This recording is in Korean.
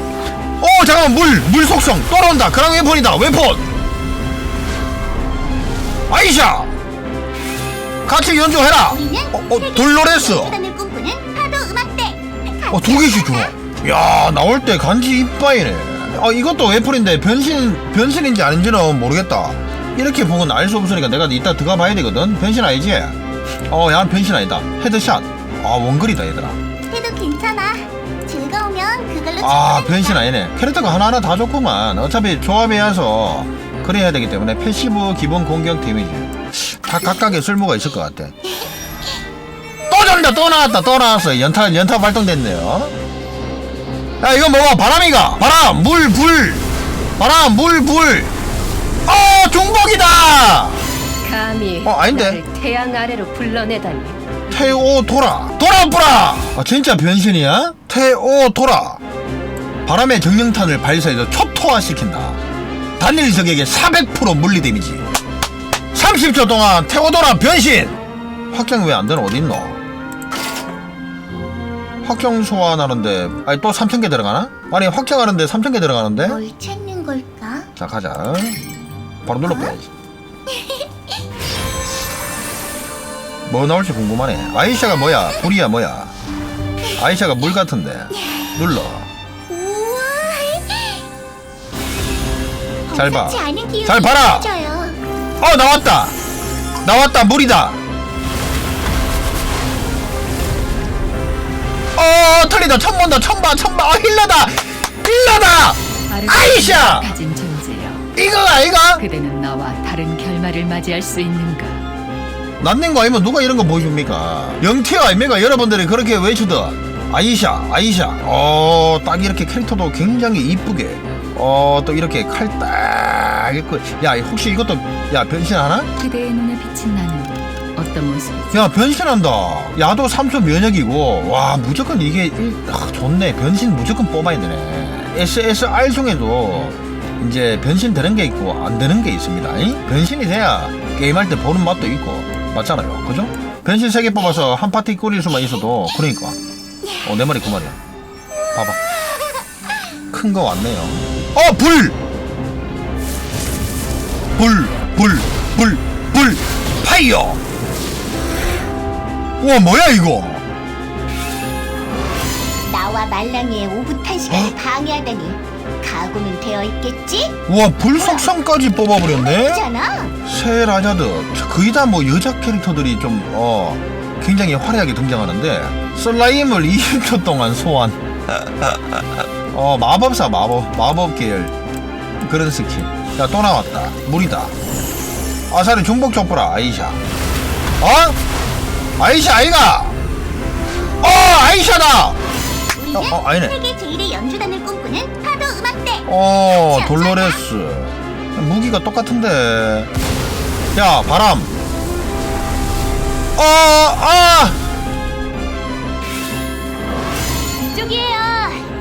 어 잠깐만 물! 물 속성! 또 나온다! 그랑 웨폰이다! 웨폰! 아이샤! 같이 연주해라! 우리는 어, 어 돌로레스! 어 두 개씩 줘! 야 나올 때 간지 이빠이네. 어 이것도 웨폰인데 변신 변신인지 아닌지는 모르겠다. 이렇게 보고는 알 수 없으니까 내가 이따 들어가 봐야 되거든. 변신 아니지? 어야 변신 아니다. 헤드샷. 아 원거리다 얘들아. 해도 괜찮아. 즐거우면 그걸로 아 충분하니까. 변신 아니네. 캐릭터가 하나하나 다 좋구만. 어차피 조합해야서 그래야 되기 때문에 패시브 기본 공격 데미지. 다 각각의 쓸모가 있을 것 같아. 또 전다! 또 나왔다! 또 나왔어. 연타 연타 발동됐네요 야 이거 뭐가 바람이가. 바람 물 불. 바람 물불어 중복이다. 감히 어, 아닌데? 태양 아래로 불러내다니. 태오 도라 도라브라. 아 진짜 변신이야? 태오 도라 바람의 정령탄을 발사해서 초토화시킨다. 단일 적에게 400% 물리 데미지. 30초 동안 태오도라 변신. 확정 왜안 되는 어디 있노? 확정 소환하는데 아니 또 3000개 들어가나? 아니 확정하는데 3000개 들어가는데? 뭘 찾는 걸까? 자 가자 바로 눌러빼야지 뭐 나올지 궁금하네 아이샤가 뭐야 불이야 뭐야 아이샤가 물 같은데 눌러 우와. 잘 봐. 범상치 않은 기운이 잘 봐라. 느껴져요. 어 나왔다 나왔다 물이다 어 틀리다 처음 본다 처음 봐 처음 봐 어, 힐러다 힐러다 아이샤! 가진 존재여. 이거가 이거 그대는 나와 다른 결말을 맞이할 수 있는가? 낫는 거 아니면 누가 이런 거 보여줍니까? 영티어 아닙니까? 여러분들이 그렇게 외치던 아이샤, 아이샤. 어, 딱 이렇게 캐릭터도 굉장히 이쁘게. 어, 또 이렇게 칼 딱 있고. 야, 혹시 이것도, 야, 변신하나? 그대의 눈에 비친 나는 어떤 모습이지? 야, 변신한다. 야도 3초 면역이고. 와, 무조건 이게, 일, 아, 좋네. 변신 무조건 뽑아야 되네. SSR 중에도 이제 변신 되는 게 있고 안 되는 게 있습니다. 이? 변신이 돼야 게임할 때 보는 맛도 있고 맞잖아요. 그죠? 변신 3개 뽑아서 한 파티 꾸릴 수만 있어도 그러니까 어내 말이 그 말이야. 봐봐. 큰 거 왔네요. 어 불! 불! 불! 불! 불! 파이어! 우와 뭐야 이거? 나와 말랑이의 오붓한 시간을 방해하다니 각오는 되어 있겠지? 우와 불 속성까지 뽑아버렸네? 있잖아. 새 라자드 거의 다 뭐 여자 캐릭터들이 좀 어 굉장히 화려하게 등장하는데 슬라임을 20초 동안 소환 어 마법사 마법 마법 계열 그런 스킬 야 또 나왔다 물이다 아사리 중복 족보라 아이샤 어? 아이샤 아이가! 어 아이샤다! 우리는 어, 어, 아니네. 세계 제1의 연주단을 꿈꾸는 파도 음악대. 어 돌로레스. 무기가 똑같은데. 야 바람. 어아! 이쪽이에요.